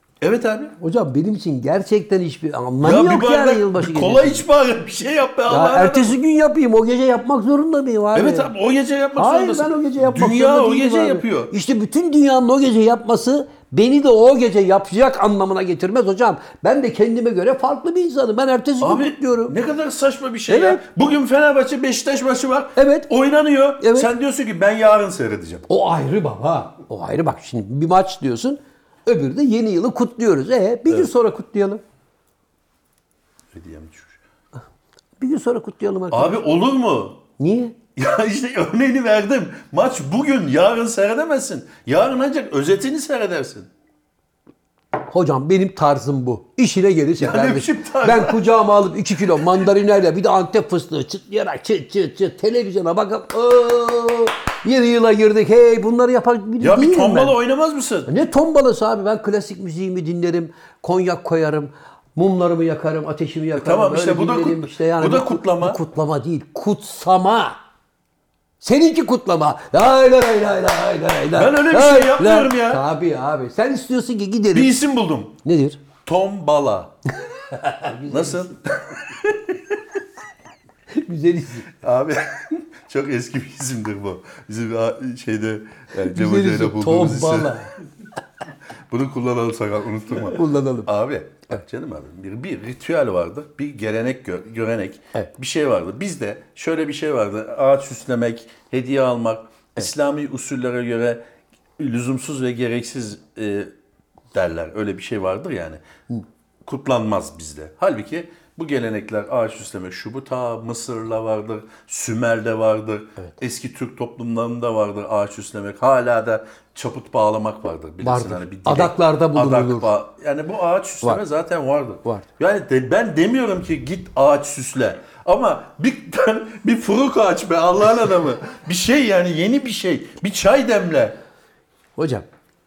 Evet abi. Hocam benim için gerçekten hiçbir anlamı Hani yok bir yani bardak yılbaşı bir gecesi. kola iç bari bir şey yap be Ya Allah ertesi gün yapayım. O gece yapmak zorunda mıyım abi? Evet abi o gece yapmak Hayır zorundasın. ben o gece yapmak Dünya zorunda o değilim gece abi. yapıyor. İşte bütün dünyanın o gece yapması beni de o gece yapacak anlamına getirmez hocam. Ben de kendime göre farklı bir insanım. Ben ertesi gün Abi kutluyorum. ne kadar saçma bir şey ya. Evet. Bugün Fenerbahçe Beşiktaş maçı var. Evet. Oynanıyor. Evet. Sen diyorsun ki ben yarın seyredeceğim. O ayrı baba. O ayrı bak şimdi bir maç diyorsun. Öbürü de yeni yılı kutluyoruz. E bir gün sonra kutlayalım. Hediyem düşmüş. Bir gün sonra kutlayalım arkadaşlar. Abi olur mu? Niye? Ya işte örneğini verdim. Maç bugün, yarın seyredemezsin. Yarın ancak özetini seyredersin. Hocam benim tarzım bu. İşine gelirse Yani kardeşim. bizim tarz- Ben kucağıma alıp 2 kilo mandalinayla bir de antep fıstığı çıtlayarak çıt çıt çıt televizyona bakıp "Oo, yeni yıla girdik hey bunları yapar biri Ya bir değilim tombala ben. Hani oynamaz mısın? Ne tombalası abi ben klasik müziğimi dinlerim, konyak koyarım, mumlarımı yakarım, ateşimi yakarım. tamam böyle işte bu da kut- dinlerim. İşte yani bu da kut- kutlama. bu kutlama değil, kutsama. Seninki kutlama. Lay lay lay lay lay lay lay. Ben öyle bir Lay şey lay. yapmıyorum ya. Tabii abi. Sen istiyorsun ki gidelim. Bir isim buldum. Nedir? Tombala. Nasıl? Güzel isim. Abi çok eski bir isimdir bu. Bizim a- şeyde yani Cem Güzel Hoca isim. ile bulduğumuz isim. Tombala. Bunu kullanalım sakal unutturma. Kullanalım. Abi bak canım abi bir, bir ritüel vardı. Bir gelenek gö- görenek. Evet. Bir şey vardı. Bizde şöyle bir şey vardı. Ağaç süslemek, hediye almak. İslami usullere göre lüzumsuz ve gereksiz e, derler. Öyle bir şey vardır yani. Kutlanmaz bizde. Halbuki bu gelenekler ağaç süslemek şu bu ta Mısır'la vardır, Sümer'de vardır, eski Türk toplumlarında vardır ağaç süslemek. Hala da çaput bağlamak vardır. Bilirsin Vardır. hani bir dilek- Adaklarda bulunulur. Adak bağ- yani bu ağaç süsleme Var. zaten vardır. Var. Yani de- ben demiyorum ki git ağaç süsle. Ama bir tane bir furuk ağaç be Allah'ın adamı. Bir şey yani yeni bir şey. Bir çay demle. Hocam.